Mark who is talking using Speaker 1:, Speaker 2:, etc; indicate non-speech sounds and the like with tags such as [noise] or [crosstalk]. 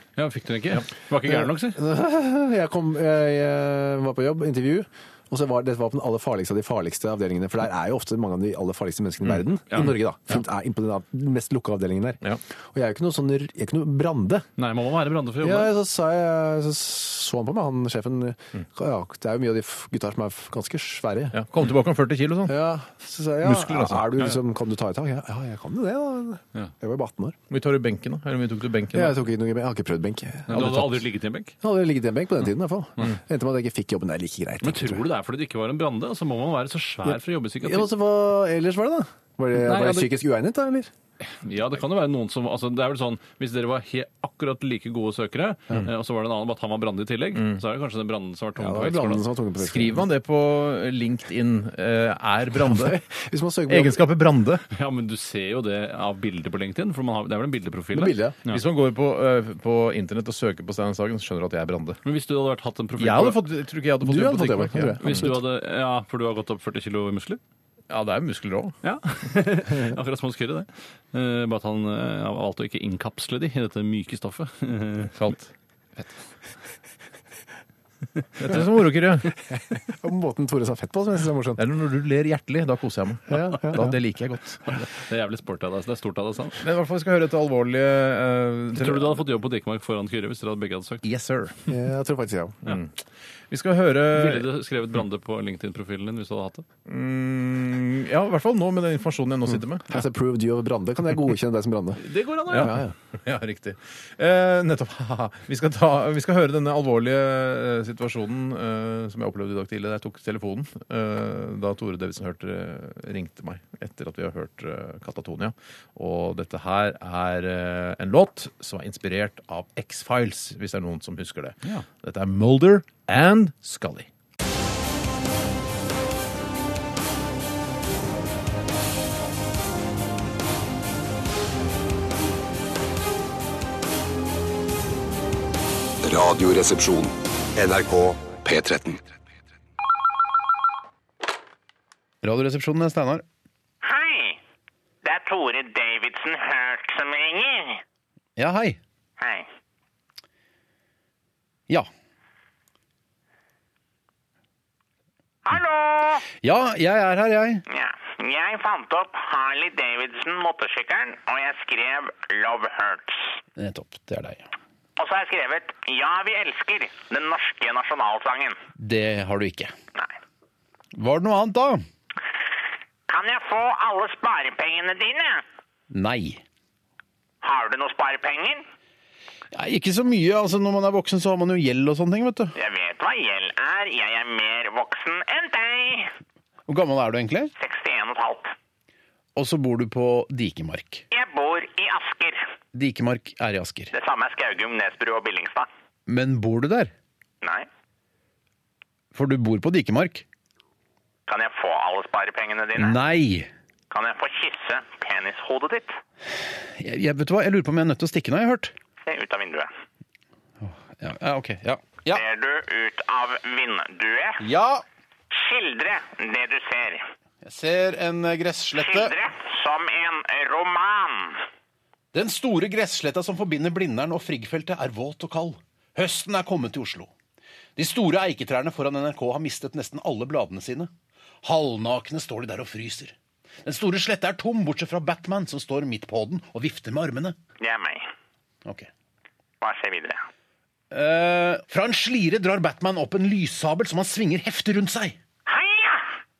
Speaker 1: Ja, Fikk du den ikke? Du var ikke gæren nok, si.
Speaker 2: [laughs] Jeg, kom, jeg, jeg var på jobb, intervju, og så var dette var på den aller farligste av de farligste avdelingene. For der er jo ofte mange av de aller farligste menneskene i verden.
Speaker 1: Mm. Ja.
Speaker 2: I Norge, da. Funnet er inne på den av- den mest lukka avdelingen der.
Speaker 3: Ja.
Speaker 2: Og jeg er jo ikke noe sånn jeg er ikke noe brande.
Speaker 1: Nei, man må være brande for å
Speaker 2: Ja,
Speaker 1: jobbe.
Speaker 2: så, sa jeg, så så han på meg, han sjefen.
Speaker 1: Mm.
Speaker 2: Ja, det er jo mye av de f- gutta som er f- ganske svære.
Speaker 3: Ja, kom tilbake om 40 kilo, sånn.
Speaker 2: Ja, så sa jeg, ja,
Speaker 3: Muskler, altså.
Speaker 2: Er du liksom, kan du ta i tak? Ja, ja, jeg kan jo det. da.
Speaker 1: Ja.
Speaker 2: Jeg var jo bare 18 år.
Speaker 3: Vi tar jo benken, da. Eller vi tok du benken?
Speaker 2: Jeg,
Speaker 3: Da?
Speaker 2: tok ikke noe, jeg har ikke prøvd benk. Jeg
Speaker 1: Men Du hadde aldri ligget i en benk?
Speaker 2: hadde ligget i en benk på den tiden i hvert fall. Endte med at jeg ikke fikk jobben. Det er like greit.
Speaker 1: Men tror du det er fordi du ikke var en brande? Så må man være så svær for å jobbe i
Speaker 2: Ja,
Speaker 1: psykiatri.
Speaker 2: altså, hva ellers var det, da? Var det,
Speaker 1: Nei,
Speaker 2: var
Speaker 1: ja,
Speaker 2: det
Speaker 1: det-
Speaker 2: psykisk uegnet, da? eller?
Speaker 1: Ja, det kan jo være noen som altså, Det er vel sånn Hvis dere var he, akkurat like gode søkere, eh, og så var det en annen, bare at han var brande i tillegg, så er det kanskje den branden som var tung
Speaker 2: Mm. Ja, det
Speaker 1: på
Speaker 2: var
Speaker 1: vektskåla.
Speaker 2: branden som var tungen på vekten.
Speaker 3: Skriver man det på LinkedIn? eh, er Brande?
Speaker 2: [laughs] Hvis man
Speaker 3: [laughs]
Speaker 2: søker på
Speaker 3: Egenskaper Brande.
Speaker 1: Ja, men du ser jo det av bildet på LinkedIn, for man har, det er vel en bildeprofil
Speaker 2: Med bilde,
Speaker 1: Ja.
Speaker 3: Hvis man går på, eh, på internett og søker på Steinar Sagen, så skjønner du at jeg er Brande.
Speaker 1: Men hvis du hadde vært hatt en profil
Speaker 3: Jeg hadde
Speaker 1: på-
Speaker 3: fått, jeg tror ikke jeg hadde fått
Speaker 2: Du
Speaker 3: jobb
Speaker 2: hadde
Speaker 3: på
Speaker 2: fått jobb,
Speaker 3: TikTok.
Speaker 2: jeg tror det.
Speaker 1: hvis du hadde, Ja, for du har gått opp 40 kilo i muskler?
Speaker 3: Ja, det er jo muskler òg.
Speaker 1: Ja. [laughs] Akkurat som hos Kyrre, det. Eh, bare at han eh, har valgt å ikke innkapsle de i dette myke stoffet. [laughs]
Speaker 3: Salt. Fett. Dette er så moro, Kyrre. Det
Speaker 2: Og måten Tore sa fett på, som jeg synes er morsomt.
Speaker 3: er når du ler hjertelig. Da koser jeg meg.
Speaker 2: Ja,
Speaker 3: Da,
Speaker 2: ja, ja.
Speaker 3: det liker jeg godt.
Speaker 1: det er jævlig sporty av deg. så Det er stort av deg, sant?
Speaker 3: Men i hvert fall skal vi høre et alvorlig eh,
Speaker 1: Tror du du hadde fått jobb på Dikemark foran Kyrre hvis dere hadde begge hadde søkt?
Speaker 3: Yes, sir.
Speaker 2: Eh, Jeg tror faktisk jeg òg.
Speaker 3: Vi skal høre
Speaker 1: Ville du skrevet Brande på LinkedIn-profilen din hvis du hadde hatt det?
Speaker 3: mm, Ja, i hvert fall nå med den informasjonen jeg nå sitter med.
Speaker 2: Has approved you of Brande. Kan jeg godkjenne deg som Brande?
Speaker 1: Det går an å
Speaker 3: Ja,
Speaker 1: gjøre.
Speaker 3: [laughs] ja. riktig. Eh, nettopp. [laughs] vi, skal ta, vi skal høre denne alvorlige eh, situasjonen eh, som jeg opplevde i dag tidlig. da Jeg tok telefonen eh, da Tore Davidsen hørte, eh, ringte meg etter at vi har hørt eh, Katatonia. Og dette her er eh, en låt som er inspirert av X-Files, hvis det er noen som husker det.
Speaker 1: Ja.
Speaker 3: Dette er Mulder and Scully.
Speaker 4: Radioresepsjon. NRK P13.
Speaker 3: Radioresepsjonen er Steinar.
Speaker 5: Hei, det er Tore Davidsen Hurt som ringer.
Speaker 3: Ja, hei.
Speaker 5: Hei.
Speaker 3: Ja.
Speaker 5: Hallo!
Speaker 3: Ja, jeg er her, jeg.
Speaker 5: Ja, jeg fant opp Harley Davidson motorsykkelen, og jeg skrev Love Hurts.
Speaker 3: Nettopp. Det er deg.
Speaker 5: Og så har jeg skrevet Ja, vi elsker den norske nasjonalsangen.
Speaker 3: Det har du ikke.
Speaker 5: Nei.
Speaker 3: Var det noe annet, da?
Speaker 5: Kan jeg få alle sparepengene dine?
Speaker 3: Nei.
Speaker 5: Har du noen sparepenger?
Speaker 6: Ja, ikke så mye. altså Når man er voksen, så har man jo gjeld og sånne ting. vet du.
Speaker 5: Jeg vet hva gjeld er. Jeg er mer voksen enn deg.
Speaker 6: Hvor gammel er du egentlig?
Speaker 5: 61 og et halvt.
Speaker 6: Og så bor du på Dikemark.
Speaker 5: Jeg bor i Asker.
Speaker 6: Dikemark er i Asker.
Speaker 5: Det samme er Skaugum, Nesbru og Billingstad.
Speaker 6: Men bor du der?
Speaker 5: Nei.
Speaker 6: For du bor på Dikemark?
Speaker 5: Kan jeg få alle sparepengene dine?
Speaker 6: Nei!
Speaker 5: Kan jeg få kysse penishodet ditt?
Speaker 6: Jeg, jeg, vet du hva? jeg lurer på om jeg er nødt til å stikke nå, jeg har hørt.
Speaker 5: Se ut av vinduet.
Speaker 6: Ja, ja ok. Ja. Ja.
Speaker 5: Ser du ut av vinduet?
Speaker 6: ja!
Speaker 5: Skildre det du ser.
Speaker 6: Jeg ser en eh, gresslette.
Speaker 5: Skildre som en roman.
Speaker 6: Den store gressletta som forbinder Blindern og Friggfeltet, er våt og kald. Høsten er kommet til Oslo. De store eiketrærne foran NRK har mistet nesten alle bladene sine. Halvnakne står de der og fryser. Den store sletta er tom, bortsett fra Batman, som står midt på den og vifter med armene.
Speaker 5: Det er meg.
Speaker 6: Ok.
Speaker 5: Hva skjer videre?
Speaker 6: Eh, fra en slire drar Batman opp en lyssabel som han svinger heftig rundt seg.
Speaker 5: Heia!